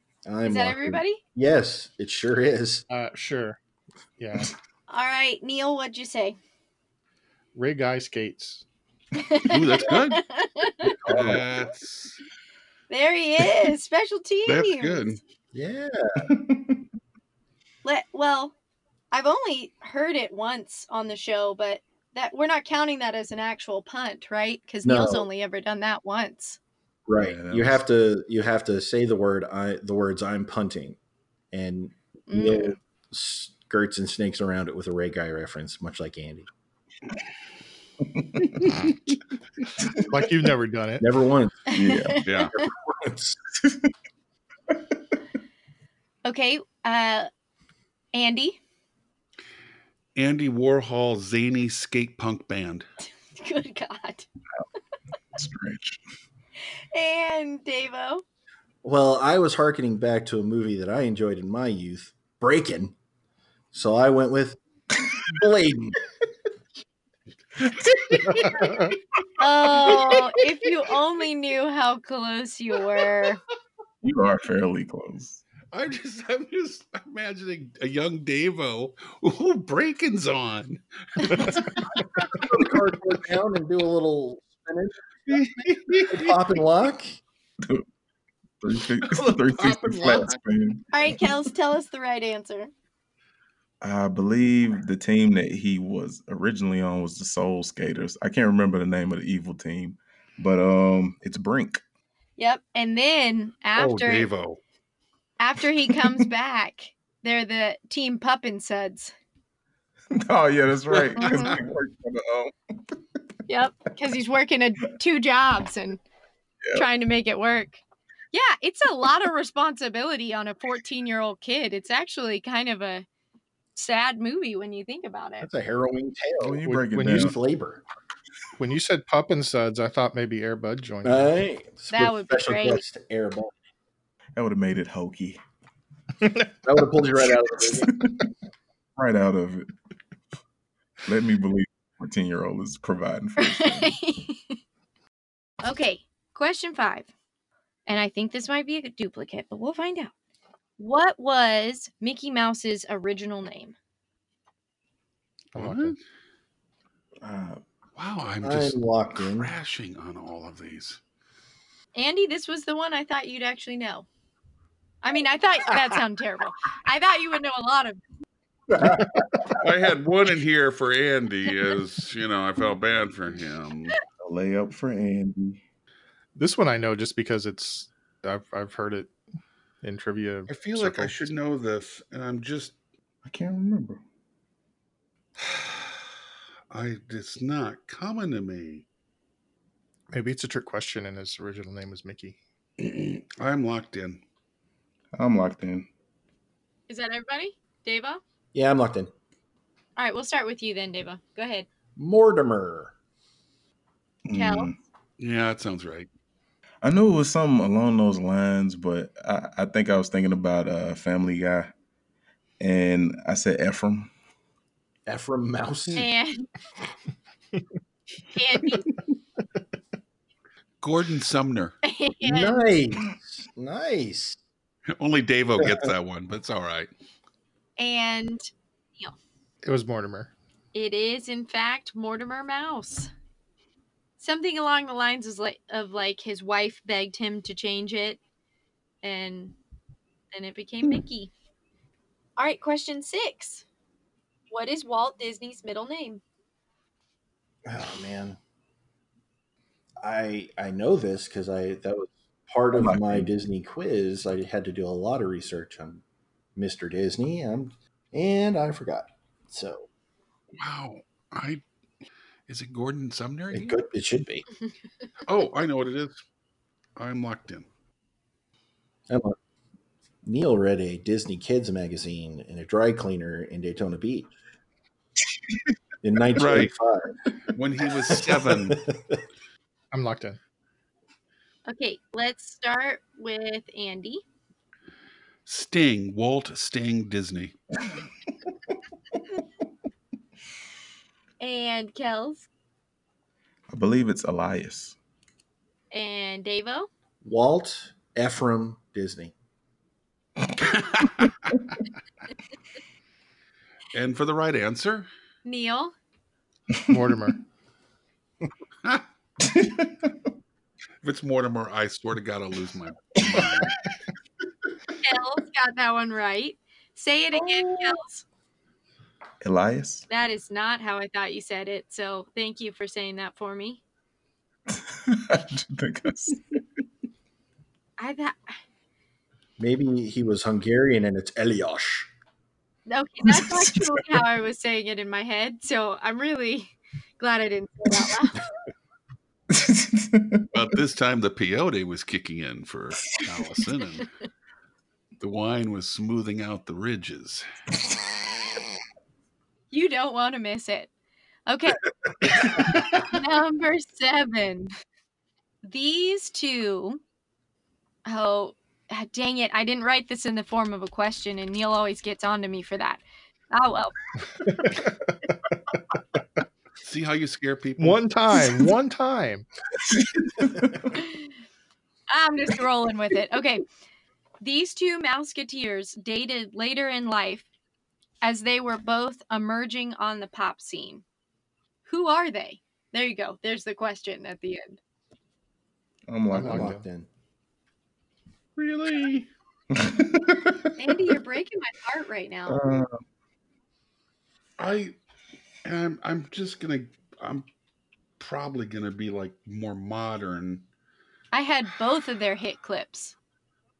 I'm is that locked in. everybody? Yes, it sure is. Uh, sure. Yeah. All right, Neil, what'd you say? Ray Guy skates. Ooh, that's good. That's there he is, special teams. that's good. Yeah. Let well, I've only heard it once on the show, but that we're not counting that as an actual punt, right? Because Neil's No. only ever done that once. Right. Yeah, that you was- have to you have to say the word I the words I'm punting and Mm. Neil skirts and snakes around it with a Ray Guy reference, much like Andy. Like you've never done it. Never once. Yeah. Yeah. once. Okay, uh, Andy, Andy Warhol zany skate punk band. good God, Stretch. and Davo. Well, I was hearkening back to a movie that I enjoyed in my youth, Breakin'. So I went with Bladen. Oh, if you only knew how close you were. You are fairly close. I'm just I'm just imagining a young Davo who breaking's on. Put the cardboard down and do a little spinach, pop and lock. 360 Oh, the 360 pop and flat lock. spin. All right, Kels, tell us the right answer. I believe the team that he was originally on was the Soul Skaters. I can't remember the name of the evil team, but um, it's Brink. Yep. And then after oh, Davo. after he comes back, they're the team Puppin Suds. oh yeah, that's right. 'cause Mhm. Brink worked for the, um, Yep, because he's working a, two jobs and Yeah. trying to make it work. Yeah, it's a lot of responsibility on a 14 year old kid. It's actually kind of a sad movie when you think about it. That's a harrowing tale. When oh, you When- break it when down, you- Youth labor. When you said pup and suds, I thought maybe Air Bud joined. in. Uh, Right. That would be special great. guest Air Bud. that would have made it hokey. That would have pulled you right out of the movie. right out of it. Let me believe fourteen year old is providing for his family. okay, question five. And I think this might be a duplicate, but we'll find out. What was Mickey Mouse's original name? I'm What? not gonna- Uh, Wow, I'm I'm just locked in. crashing on all of these. Andy, this was the one I thought you'd actually know. I mean, I thought that sounded terrible. I thought you would know a lot of. I had one in here for Andy, as you know, I felt bad for him. a layup for Andy. This one I know just because it's I've I've heard it in trivia. I feel like I circles. should know this, and I'm just I can't remember. I it's not coming to me. Maybe it's a trick question, and his original name was Mickey. I'm locked in. I'm locked in. Is that everybody? Deva? All Yeah, I'm locked in. right, we'll start with you then, Deva. Go ahead. Mortimer. Cal? Mm. Yeah, that sounds right. I knew it was something along those lines, but I, I think I was thinking about uh, Family Guy, and I said Ephraim. Ephraim Mouse. And Andy. Gordon Sumner. And Nice. Nice. Only Davo gets that one, but it's all right. and It was Mortimer. it is in fact Mortimer Mouse. Something along the lines is like of like his wife begged him to change it, and then it became Mickey. All right, question six. What is Walt Disney's middle name? Oh man. I I know this because I that was part of Oh, my my goodness. Disney quiz. I had to do a lot of research on Mr. Disney and and I forgot. So Wow. I is it Gordon Sumner? it again? could it should be. Oh, I know what it is. I'm locked in. Emma. Neil read a Disney Kids magazine in a dry cleaner in Daytona Beach in 1985. When he was seven. I'm locked in. Okay, let's start with Andy. Sting, Walt Sting Disney. and Kels I believe it's Elias. and Davo. Walt Ephraim Disney. and for the right answer, Neil Mortimer. if it's Mortimer, I swear to God, I'll lose my. Kels got that one right. Say it again, Kels. Elias. That is not how I thought you said it. So thank you for saying that for me. I didn't think I s- I thought Maybe he was Hungarian and it's Eliosh. okay, that's actually how I was saying it in my head. So I'm really glad I didn't say it out loud. But this time, the peyote was kicking in for Allison, and the wine was smoothing out the ridges. You don't want to miss it. Okay. Number seven. These two oh ah, dang it! I didn't write this in the form of a question, and Neil always gets on to me for that. Oh well. See how you scare people? one time. One time. I'm just rolling with it. Okay. These two Mouseketeers dated later in life as they were both emerging on the pop scene. Who are they? There you go. There's the question at the end. I'm I'm locked not in. locked in. Really? Andy, you're breaking my heart right now. Uh, I and I'm I'm just gonna I'm probably gonna be like more modern. I had both of their hit clips.